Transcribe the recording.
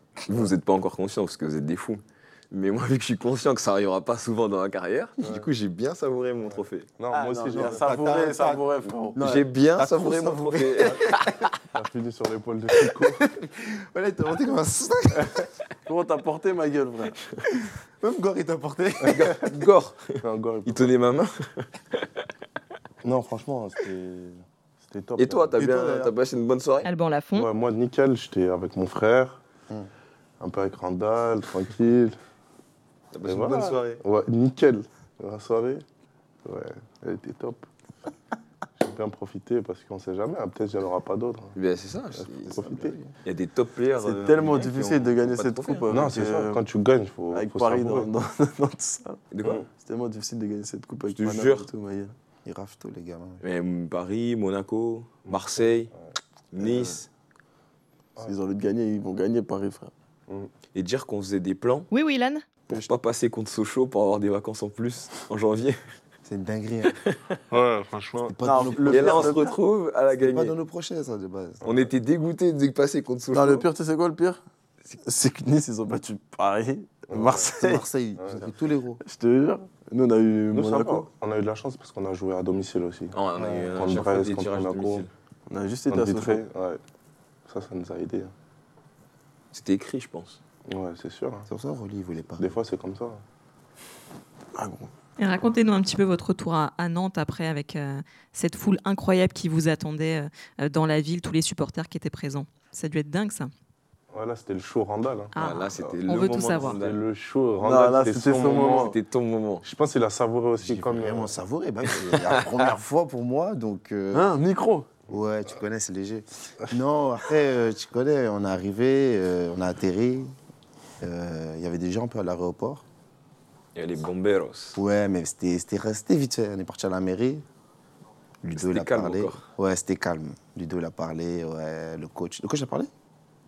vous n'êtes pas encore conscient parce que vous êtes des fous, mais moi, vu que je suis conscient que ça n'arrivera pas souvent dans ma carrière, du coup, j'ai bien savouré mon trophée. Non, Ah, moi non, aussi, j'ai non, ça. savouré, savouré, frérot. Non, j'ai bien t'as savouré trop mon trophée. a fini sur l'épaule de Chico. Voilà, Bah il t'a monté comme un sac. Comment t'as porté ma gueule, frère Même Gore, il t'a porté. Gore, Encore, il- il tenait ma main. Non, franchement, c'était c'était top. Et toi, t'as Et bien toi, d'ailleurs t'as passé une bonne soirée Alban Lafont. Ouais, moi, nickel, j'étais avec mon frère, Hmm. un peu avec Randall, tranquille. T'as Et passé une voilà. bonne soirée. Ouais, nickel. La soirée, ouais, elle était top. J'ai bien profité parce qu'on sait jamais, hein, peut-être il n'y en aura pas d'autres. hein. Ben, c'est ça. Faut c'est- profiter. Il y a des top players. Ah, C'est euh, tellement en Ligue 1 qui difficile ont- de qui ont gagner pas cette trophée, coupe. hein. hein, non, avec, c'est euh, sûr, quand tu gagnes, faut. Avec faut Paris dans, savourer. dans- dans tout ça. De quoi C'est tellement difficile de gagner cette coupe avec te Paname jure. et tout, ma gueule. Il rafle tout, les gamins. Mais, mm, Paris, Monaco, Marseille, Nice. S'ils ont envie de gagner, ils vont gagner Paris, frère. Et dire qu'on faisait des plans Oui, Willan pour pas passer contre Sochaux pour avoir des vacances en plus en janvier. C'est une dinguerie. hein. Ouais, franchement. Pas Non, dans nos- le et là, pire, on se retrouve à la pas gagner. dans nos prochains, ça, de base. On était dégoûtés de passer contre Sochaux. Non, le pire, tu sais quoi, le pire C'est que Nice, ils ont battu Paris, C'est Marseille. Marseille, Ouais. ils ont pris tous les gros. Je te jure. Nous, on a eu Nous, ça va, Monaco. on a eu de la chance parce qu'on a joué à domicile aussi. Non, on a eu à Contre chaque fois Brest, des contre tirages Monaco. domicile. On a juste On été à était Sochaux. très- ouais. Ça, ça nous a aidé. C'était écrit, je pense. Ouais, c'est sûr. hein. C'est pour ça Rolly, il voulait pas. Des fois, c'est comme ça. Ah, gros. Et racontez-nous un petit peu votre retour à, à Nantes après avec euh, cette foule incroyable qui vous attendait euh, dans la ville, tous les supporters qui étaient présents. Ça a dû être dingue ça. Ouais, là, c'était le show Randall. hein. Ah, Ah, là, c'était on le veut tout moment de savoir. Randall. C'était le show Non, là, Randall. c'était C'était son son moment. C'était ton moment. Je pense qu'il a savouré aussi J'ai comme. vraiment savouré. bah oui, c'est la première fois pour moi, donc. euh, euh, Hein, micro Ouais, tu connais, c'est léger. Non, après, euh, tu connais, on est arrivé, euh, on a atterri. Euh, Il y avait des gens un peu à l'aéroport. Il y a les bomberos. Ouais, mais c'était c'était resté vite fait. On est parti à la mairie. Ludo, il C'était a calme parlé. encore. Ouais, c'était calme. Ludo, il a parlé. Ouais, le coach. Le coach a parlé